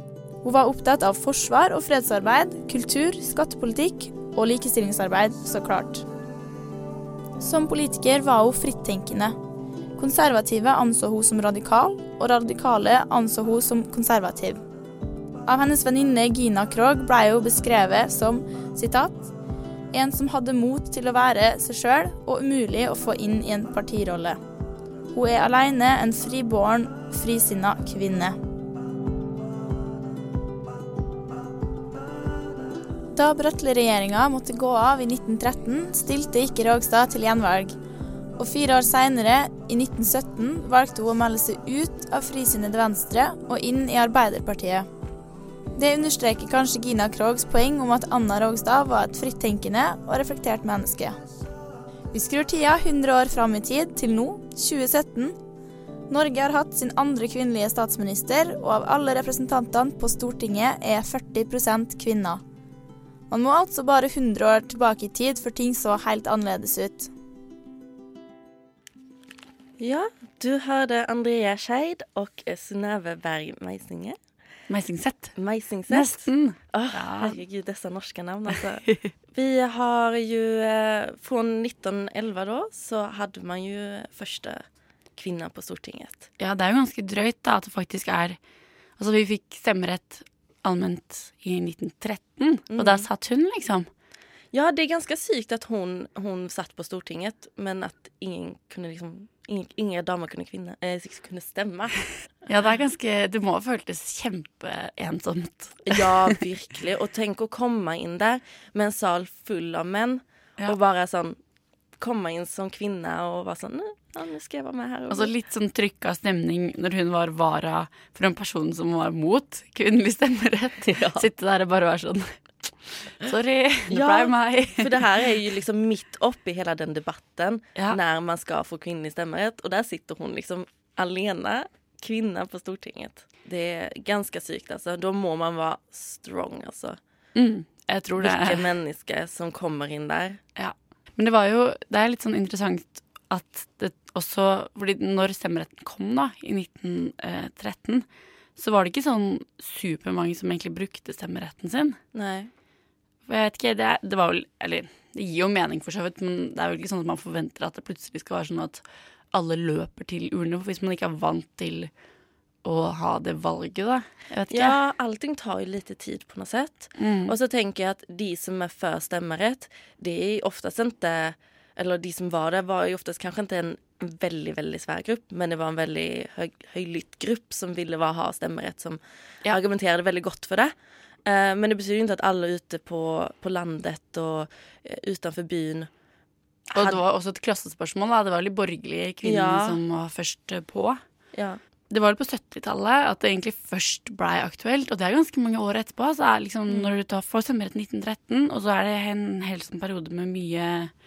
Hun var opptatt av forsvar og fredsarbeid, kultur, skattepolitikk og likestillingsarbeid, så klart. Som politiker var hun frittenkende. Konservative anså hun som radikal, og radikale anså hun som konservativ. Av hennes venninne Gina Krog ble hun beskrevet som sitat, en som hadde mot til å være seg sjøl og umulig å få inn i en partirolle. Hun er alene en friborn, frisinna kvinne. Da Bratteli-regjeringa måtte gå av i 1913, stilte ikke Rogstad til gjenvalg. Og fire år seinere, i 1917, valgte hun å melde seg ut av Frisinnede Venstre og inn i Arbeiderpartiet. Det understreker kanskje Gina Krogs poeng om at Anna Rogstad var et frittenkende og reflektert menneske. Vi skrur tida 100 år fram i tid, til nå, 2017. Norge har hatt sin andre kvinnelige statsminister, og av alle representantene på Stortinget er 40% kvinner. Man må altså bare 100 år tilbake i tid for ting så helt annerledes ut. Ja, du hørte Andrea Scheid og Synnøve Berg Meisinger. Meisingset. Meisingset. Nesten. Åh, herregud, disse norske navnene, altså. Vi har jo eh, från 1911 da, så hadde man jo første kvinne på Stortinget. Ja, det er jo ganske drøyt da, at det faktisk er Altså, vi fikk stemmerett allment i 1913, Mm. og da satt hun, liksom. Ja, det er ganske sykt at hun, hun satt på Stortinget men at ingen kunne liksom, ingen, ingen damer kunne, kvinne, eh, kunne stemme. Ja, det er ganske Det må ha føltes kjempeensomt. Ja, virkelig. Og tenk å komme inn der med en sal full av menn, Ja. og bare sånn Komme inn som kvinne og være sånn Ja, nå skal jeg være med her. Altså litt sånn trykka stemning når hun var vara for en person som var mot kvinnelig stemmerett. Ja. Sitte der og bare være sånn Sorry, det Ja, ble meg. For det her er jo liksom midt oppi hele den debatten Ja. når man skal få kvinnelig stemmerett, og der sitter hun liksom alene, kvinne på Stortinget. Det er ganske sykt, altså. Da må man være strong, altså. Mm, jeg tror det. Hvilke mennesker som kommer inn der. Ja. Men det var jo Det er litt sånn interessant at det også Fordi når stemmeretten kom, da, i 1913, så var det ikke sånn supermange som egentlig brukte stemmeretten sin. Nei. For jeg vet ikke, det, det var vel Eller det gir jo mening for så vidt, men det er jo ikke sånn at man forventer at det plutselig skal være sånn at alle løper til urnene. For hvis man ikke er vant til å ha det valget, da. Jeg vet ikke. Ja, allting tar jo litt tid på noe sett. Mm. Og så tenker jeg at de som er for stemmerett, det er oftest ikke Eller de som var der, var jo oftest kanskje ikke en veldig, veldig svær gruppe, men det var en veldig høy, høylytt gruppe som ville ha stemmerett, som Ja. argumenterte veldig godt for det. Eh, men det betyr jo ikke at alle ute på, på landet og eh, utenfor byen Og det var også et klassespørsmål. da Det var de borgerlige kvinnene Ja. som var først på. Ja. Det var på 70-tallet at det egentlig først blei aktuelt, og det er ganske mange år etterpå. Så er det liksom, Når du tar for stemmerett 1913, og så er det en hel sånn periode med mye